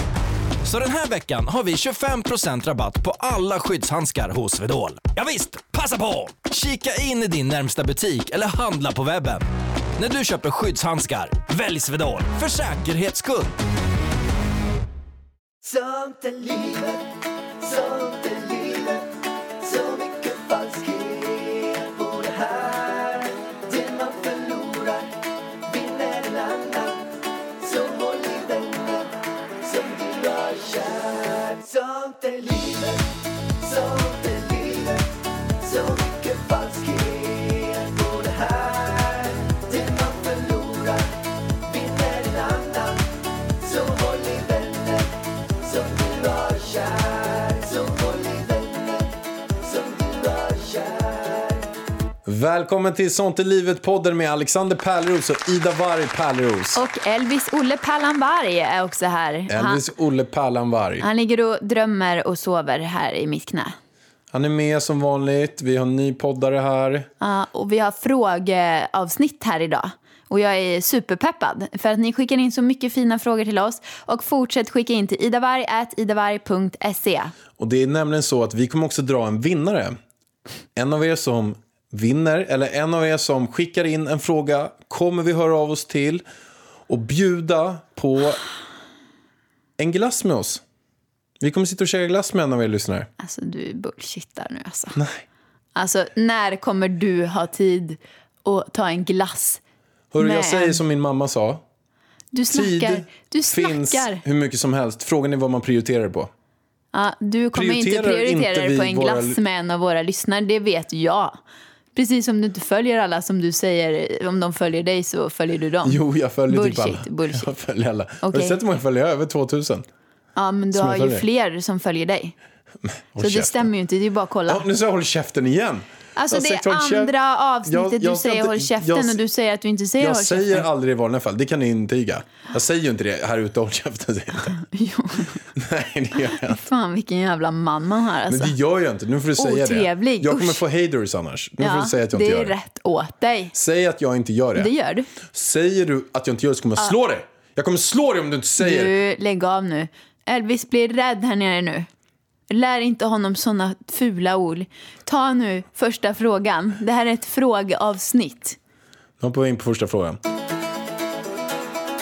Så den här veckan har vi 25% rabatt på alla skyddshandskar hos Swedol. Ja visst, passa på! Kika in i din närmsta butik eller handla på webben. När du köper skyddshandskar, välj Swedol för säkerhets skull. Sånt är livet, sånt är livet Så mycket falskhet på det här Det man förlorar vinner en annan Så håll i vännen som du har kär Sånt är livet, sånt är livet Så mycket falskhet på det här Det man förlorar vinner en annan Så håll i vännen som du har kär Så håll i vännen som du har kär Välkommen till Sånt i livet-podden med Alexander Pärleros och Ida Warg Pärleros. Och Elvis Olle Pallanberg är också här. Han, Elvis Olle Pärlanvarg. han ligger och drömmer och sover här i mitt knä. Han är med som vanligt. Vi har en ny poddare här. Ja, och vi har frågeavsnitt här idag. Och jag är superpeppad för att ni skickar in så mycket fina frågor till oss. Och fortsätt skicka in till idavarg.idavarg.se. Och det är nämligen så att vi kommer också dra en vinnare. En av er som vinner, eller en av er som skickar in en fråga kommer vi höra av oss till och bjuda på en glass med oss. Vi kommer sitta och käka glass med en av er lyssnare. Alltså du bullshittar nu alltså. Nej. Alltså när kommer du ha tid att ta en glass? Hörru, Men- jag säger som min mamma sa. Du Tid snackar. Du finns snackar. hur mycket som helst. Frågan är vad man prioriterar på. Ja, du kommer inte Prioriterar prioritera inte dig på vi en våra- glass med en av våra lyssnare, det vet jag. Precis som du inte följer alla som du säger, om de följer dig så följer du dem. Jo, jag följer bullshit, typ alla. Bullshit, Jag följer alla. Har du Okej. sett hur många följare? Jag har Över 2000. Ja, men du Som jag har ju följer. fler som följer dig. Så det käften. stämmer ju inte, det är bara att kolla. Ja, nu sa jag håll käften igen. alltså Jag har det sagt, är "Håll käft." andra avsnittet Jag- jag du ska säger inte- håll käften jag- och du säger att du inte säger Jag håll säger käften. aldrig i vanliga fall, det kan ni intyga. Jag säger ju inte det här ute, håll käften. säger jag inte. Jo, Nej, det gör jag inte. fan vilken jävla man man har Men alltså. det gör jag inte, nu får du säga Otrevlig, det. Jag kommer usch. få haters annars. Nu får ja, du säga att jag det inte är gör det. rätt åt dig. Säg att jag inte gör det. Det gör du. Säger du att jag inte gör det så kommer jag slå dig. Jag kommer slå dig om du inte säger Du, lägg av nu. Elvis blir rädd här nere nu. Lär inte honom såna fula ord. Ta nu första frågan. Det här är ett frågeavsnitt. Nu hoppar vi in på första frågan.